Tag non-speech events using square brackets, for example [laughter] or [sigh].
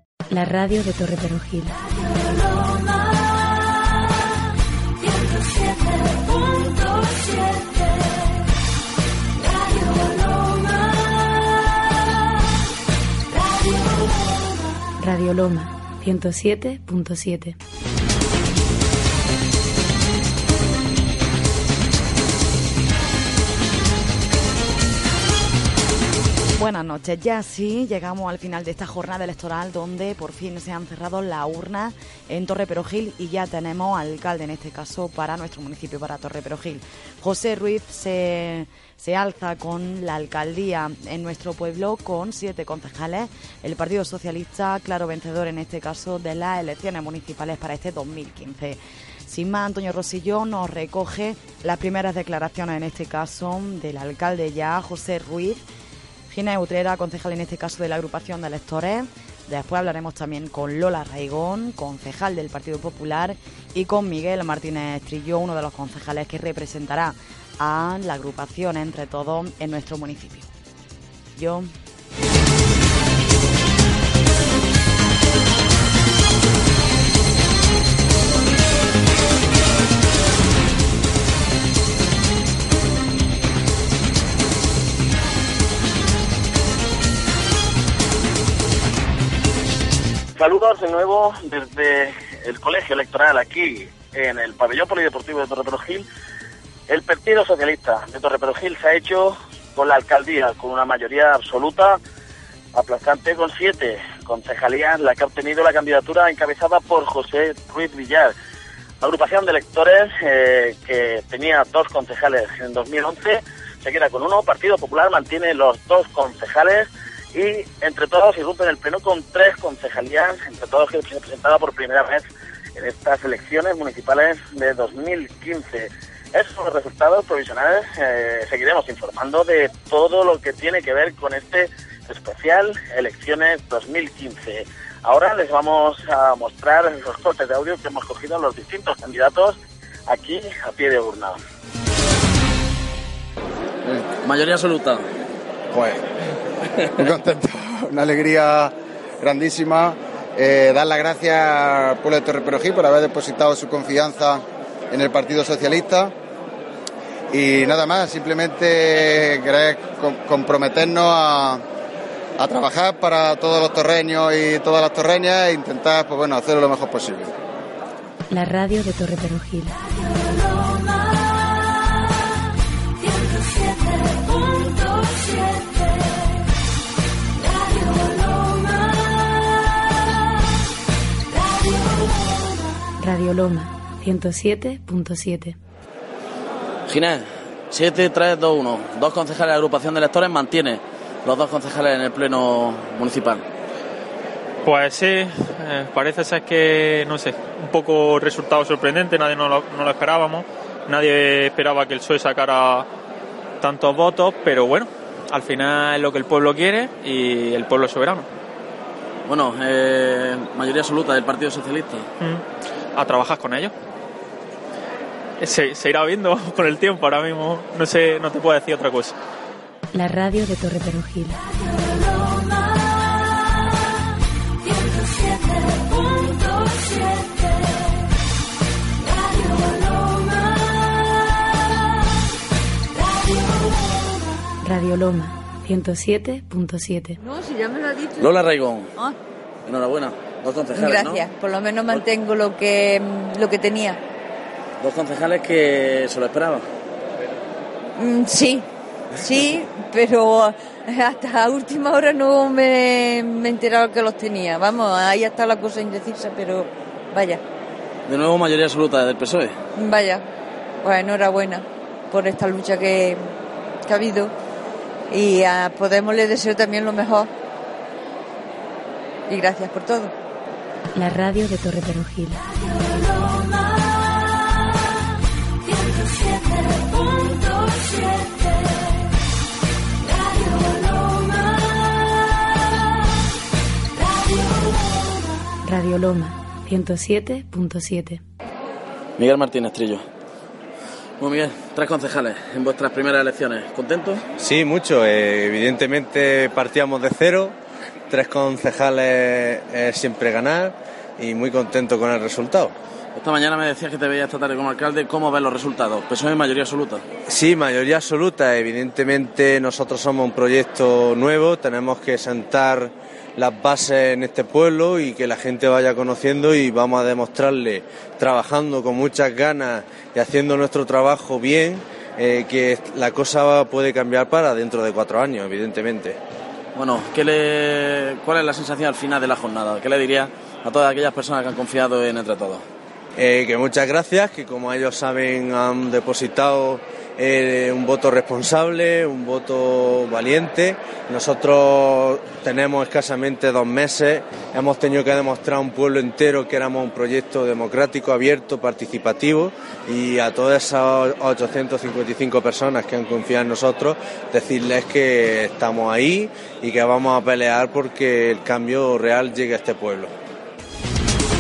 La radio de Torre Perojil. Radio Loma 107.7. Buenas noches. Ya sí, llegamos al final de esta jornada electoral donde por fin se han cerrado las urnas en Torre Perogil y ya tenemos alcalde en este caso para nuestro municipio, para Torre Perogil. José Ruiz se, se alza con la alcaldía en nuestro pueblo con siete concejales. El Partido Socialista, claro vencedor en este caso de las elecciones municipales para este 2015. Sin más, Antonio Rosillo nos recoge las primeras declaraciones en este caso del alcalde ya, José Ruiz Gina Utrera, concejal en este caso de la agrupación de electores. Después hablaremos también con Lola Raigón, concejal del Partido Popular, y con Miguel Martínez Trillo, uno de los concejales que representará a la agrupación entre todos en nuestro municipio. Yo Saludos de nuevo desde el colegio electoral aquí en el pabellón polideportivo de Torreperogil. El Partido Socialista de Torreperogil se ha hecho con la alcaldía, con una mayoría absoluta, aplastante con siete concejalías, la que ha obtenido la candidatura encabezada por José Ruiz Villar. Agrupación de electores eh, que tenía dos concejales en 2011, se queda con uno. Partido Popular mantiene los dos concejales y entre todos irrumpen el pleno con tres concejalías, entre todos que se presentaba por primera vez en estas elecciones municipales de 2015. Esos son los resultados provisionales. Eh, seguiremos informando de todo lo que tiene que ver con este especial Elecciones 2015. Ahora les vamos a mostrar los cortes de audio que hemos cogido los distintos candidatos aquí a pie de urna. Mayoría absoluta. Pues muy contento, [laughs] una alegría grandísima. Eh, dar las gracias al pueblo de Torre por haber depositado su confianza en el Partido Socialista. Y nada más, simplemente querer comprometernos a, a trabajar para todos los torreños y todas las torreñas e intentar pues bueno, hacerlo lo mejor posible. La radio de Torre Perugil. Radio Loma 107.7. Ginés, 7, 3, 2, 1. Dos concejales de agrupación de electores mantiene los dos concejales en el pleno municipal. Pues sí, eh, parece ser que, no sé, un poco resultado sorprendente, nadie no lo, no lo esperábamos, nadie esperaba que el PSOE sacara tantos votos, pero bueno, al final es lo que el pueblo quiere y el pueblo es soberano. Bueno, eh, mayoría absoluta del Partido Socialista. Mm a trabajar con ellos. Se, irá viendo [laughs] con el tiempo, ahora mismo no sé, no te puedo decir otra cosa. La radio de Torre Perugil. Radio Loma 107.7. No, si ya me lo ha dicho. Lola Raigón. Ah. Enhorabuena. Dos concejales. Gracias, por lo menos mantengo lo que, lo que tenía. Dos concejales que se lo esperaban. Mm, sí, sí, [laughs] pero hasta última hora no me, me he enterado que los tenía. Vamos, ahí está la cosa indecisa, pero vaya. De nuevo mayoría absoluta del PSOE. Vaya, pues enhorabuena por esta lucha que, que ha habido y a Podemos le deseo también lo mejor. Y gracias por todo. La radio de Torre Perojil. Radio Loma 107.7. Miguel Martínez Trillo. Bueno, Miguel, tres concejales en vuestras primeras elecciones. ¿Contentos? Sí, mucho. Eh, evidentemente partíamos de cero. Tres concejales es siempre ganar y muy contento con el resultado. Esta mañana me decías que te veías esta tarde como alcalde. ¿Cómo ves los resultados? ¿PSOE mayoría absoluta? Sí, mayoría absoluta. Evidentemente nosotros somos un proyecto nuevo. Tenemos que sentar las bases en este pueblo y que la gente vaya conociendo y vamos a demostrarle, trabajando con muchas ganas y haciendo nuestro trabajo bien, eh, que la cosa puede cambiar para dentro de cuatro años, evidentemente. Bueno, ¿qué le, ¿cuál es la sensación al final de la jornada? ¿Qué le diría a todas aquellas personas que han confiado en Entre Todos? Eh, que muchas gracias, que como ellos saben han depositado eh, un voto responsable, un voto valiente. Nosotros tenemos escasamente dos meses, hemos tenido que demostrar a un pueblo entero que éramos un proyecto democrático, abierto, participativo y a todas esas 855 personas que han confiado en nosotros, decirles que estamos ahí y que vamos a pelear porque el cambio real llegue a este pueblo.